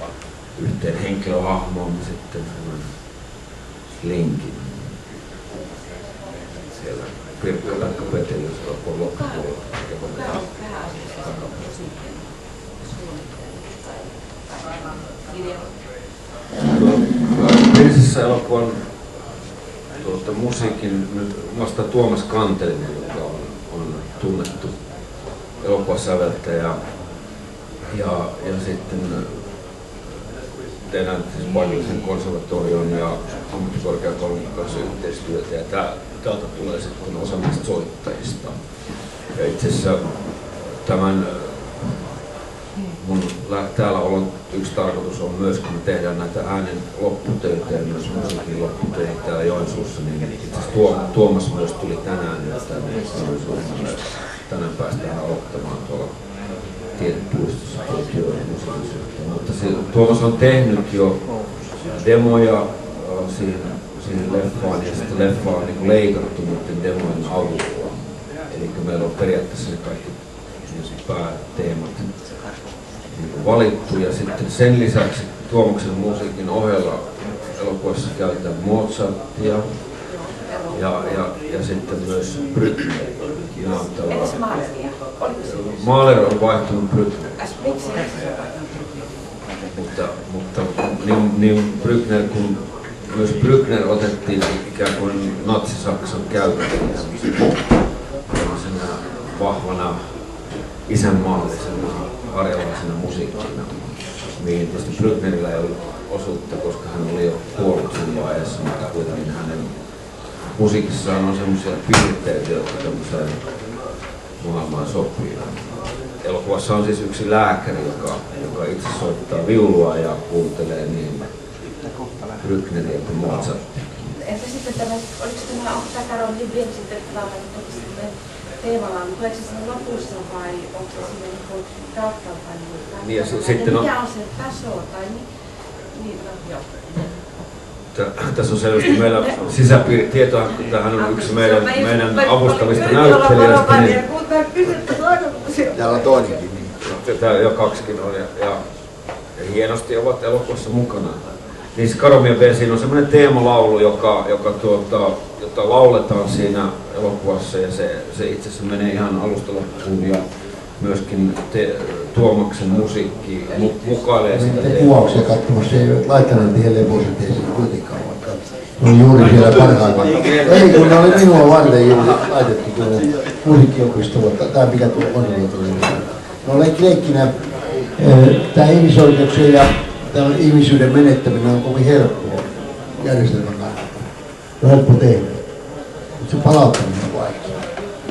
yhteen henkilöhahmoon sitten linkin. Siellä Pirkka-Pekka Petelius on Prinsessa elokuvan tuota, musiikin nyt vasta Tuomas Kantelinen, joka on, on tunnettu elokuvasäveltäjä. Ja, ja sitten tehdään siis paikallisen konservatorion ja ammattikorkeakoulun kanssa yhteistyötä. Ja täältä tulee sitten osa näistä soittajista. Ja itse asiassa tämän mun täällä olon yksi tarkoitus on myös, kun me tehdään näitä äänen lopputöitä ja myös musiikin lopputöitä täällä Joensuussa, niin itse asiassa Tuomas myös tuli tänään tänne Joensuussa. Tänään päästään aloittamaan tuolla tiedepuistossa tuo Mutta se, Tuomas on tehnyt jo demoja äh, siihen, siihen leffaan ja sitten leffa on niin leikattu niiden demojen avulla. Eli meillä on periaatteessa kaikki pääteemat valittu ja sitten sen lisäksi Tuomaksen musiikin ohella elokuvassa käytetään Mozartia ja, ja, ja sitten myös Brückner. Mahler on vaihtunut Brückner. Mutta, mutta niin, niin Brückner kuin myös Brückner otettiin ikään kuin natsi-Saksan käyttöön vahvana isänmaallisena karjalaisena musiikkina, mihin tietysti Brücknerillä ei ollut osuutta, koska hän oli jo kuollut siinä vaiheessa, mutta kuitenkin hänen musiikissaan on sellaisia piirteitä, jotka tämmöiseen maailmaan sopii. Elokuvassa on siis yksi lääkäri, joka, joka itse soittaa viulua ja kuuntelee niin Brückneria kuin Mozart. Entä sitten tämä, oliko tämä, onko tämä Karol Libyen sitten tämä teemalla, mutta tuleeko se sinne lopussa vai onko se sinne niin kauttaaltaan? Niin, ja sitten mikä on- se taso tai niin, niin no joo. Tä- Tässä on selvästi meillä sisäpiiritietoa, kun tämähän on yksi meidän, meidän avustavista näyttelijöistä, niin Täällä on toinenkin. Niin. Tämä jo kaksikin on ja, ja, ja hienosti ovat elokuvassa mukana. Niin se Karomia B, siinä on semmoinen teemalaulu, joka, joka tuota, jota lauletaan siinä elokuvassa ja se, se itse asiassa menee ihan alusta loppuun ja myöskin te, Tuomaksen musiikki mu, mukailee sitä kuvauksia katsomassa ei laittaneet niihin leposeteisiin kuitenkaan, vaikka ne oli juuri siellä parhaillaan. Ei, kun ne oli minua varten juuri laitettu tuonne musiikkiopistolle, tai mikä tuo oli. Ne oli leikkinä, tämä ihmisoikeuksien ja tämä ihmisyyden menettäminen on kovin helppoa järjestelmän kannalta. On helppo tehdä, mutta se palauttaminen on vaikeaa.